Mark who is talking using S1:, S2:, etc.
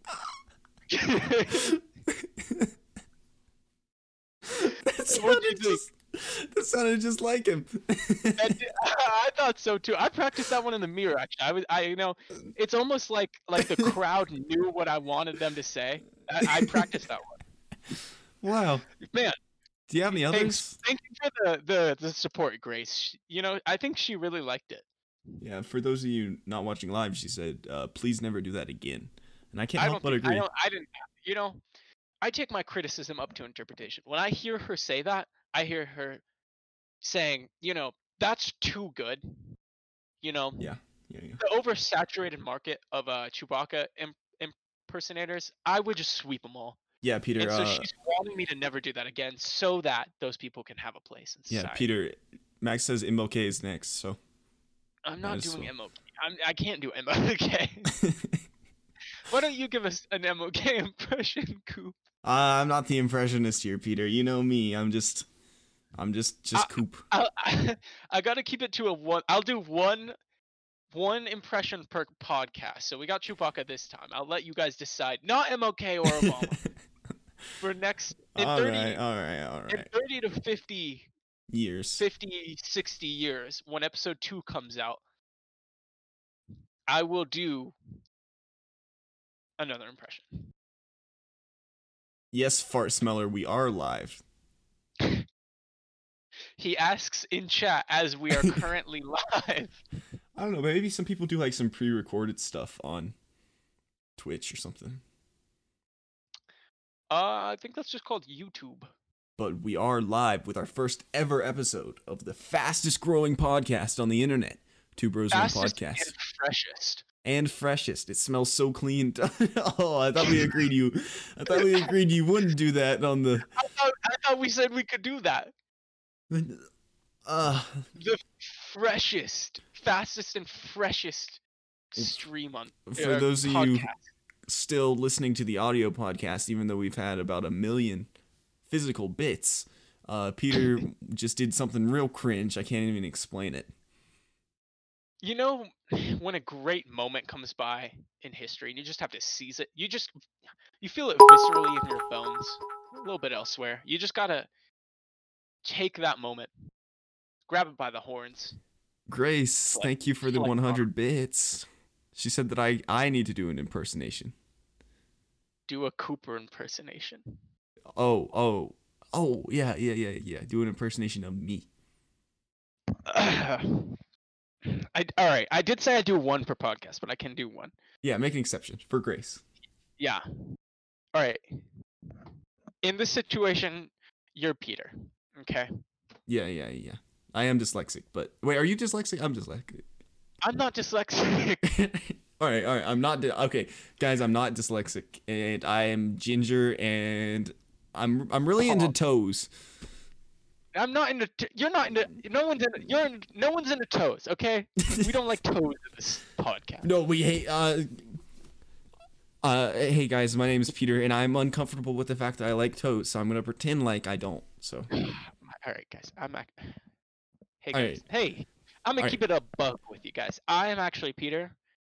S1: that
S2: What'd you
S1: sounded
S2: think?
S1: just. That sounded just like him.
S2: And, uh, I thought so too. I practiced that one in the mirror. Actually, I was. I you know, it's almost like like the crowd knew what I wanted them to say. I, I practiced that one.
S1: wow.
S2: Man,
S1: Do you have any
S2: thanks.
S1: others?
S2: Thank you for the the the support, Grace. She- You know, I think she really liked it.
S1: Yeah. For those of you not watching live, she said, uh, "Please never do that again." And I can't
S2: I
S1: help
S2: don't.
S1: but
S2: Think,
S1: agree.
S2: I don't. I didn't. You know, I take my criticism up to interpretation. When I hear her say that, I hear her saying, you know, that's too good. You know,
S1: Yeah, yeah.
S2: the oversaturated market of uh, Chewbacca imp- impersonators, I would just sweep them all.
S1: Yeah, Peter.
S2: and so
S1: uh,
S2: she's wanting me to never do that again, so that those people can have a place in
S1: yeah,
S2: society.
S1: Peter. Max says MLK is next. So.
S2: I'm not
S1: is
S2: doing
S1: so-
S2: MOK. I'm, I can't do MOK. Why don't you give us an MOK impression, Coop?
S1: Uh, I'm not the impressionist here, Peter. You know me. I'm just, I'm just,
S2: Uh,
S1: just coop.
S2: I, I, I gotta keep it to a one. I'll do one, one impression per podcast. So we got Chewbacca this time. I'll let you guys decide. Not MOK or Obama for next in
S1: all
S2: 30,
S1: right, all right, all
S2: in
S1: right.
S2: 30 to 50,
S1: Years.
S2: 50, 60 years when episode two comes out. I will do another impression.
S1: Yes, fart smeller. We are live.
S2: He asks in chat as we are currently live.
S1: I don't know. Maybe some people do like some pre-recorded stuff on Twitch or something.
S2: Uh, I think that's just called YouTube.
S1: But we are live with our first ever episode of the fastest-growing podcast on the internet, Two Bros One
S2: Fastest
S1: Podcast,
S2: and freshest.
S1: and freshest. It smells so clean. oh, I thought we agreed you. I thought we agreed you wouldn't do that on the.
S2: I thought, I thought we said we could do that.
S1: Uh,
S2: The freshest, fastest, and freshest stream on
S1: For
S2: uh,
S1: those of you-
S2: podcast.
S1: still listening to the audio podcast, even though we've had about a million physical bits. Uh, Peter just did something real cringe. I can't even explain it.
S2: You know, when a great moment comes by in history and you just have to seize it, you just you feel it viscerally in your bones, a little bit elsewhere. You just gotta take that moment, grab it by the horns.
S1: Grace,
S2: Like-
S1: thank you for the
S2: like
S1: 100 bits. She said that I, I need to do an impersonation.
S2: do a Cooper impersonation.
S1: Oh, oh, oh, yeah, yeah, yeah, yeah. Do an impersonation of me.
S2: I all right. I did say I do one per podcast, but I can do one.
S1: Yeah, make an exception for Grace.
S2: Yeah. All right. In this situation, you're Peter. Okay.
S1: Yeah, yeah, yeah. I am dyslexic, but wait, are you dyslexic? I'm dyslexic.
S2: I'm not dyslexic.
S1: all right, all right. I'm not. Di- okay, guys, I'm not dyslexic, and I am ginger, and I'm I'm really into toes.
S2: I'm not into. T- you're not into. No one's into. You're in, no one's into toes. Okay, we don't like toes in this podcast.
S1: No, we hate. Uh, uh, hey guys, my name is Peter, and I'm uncomfortable with the fact that I like toes, so I'm gonna pretend like I don't. So
S2: All right, guys. I'm. Ac- hey
S1: All
S2: guys. Hey, I'm
S1: All
S2: gonna
S1: right.
S2: keep it a buck with you guys. I am actually Peter.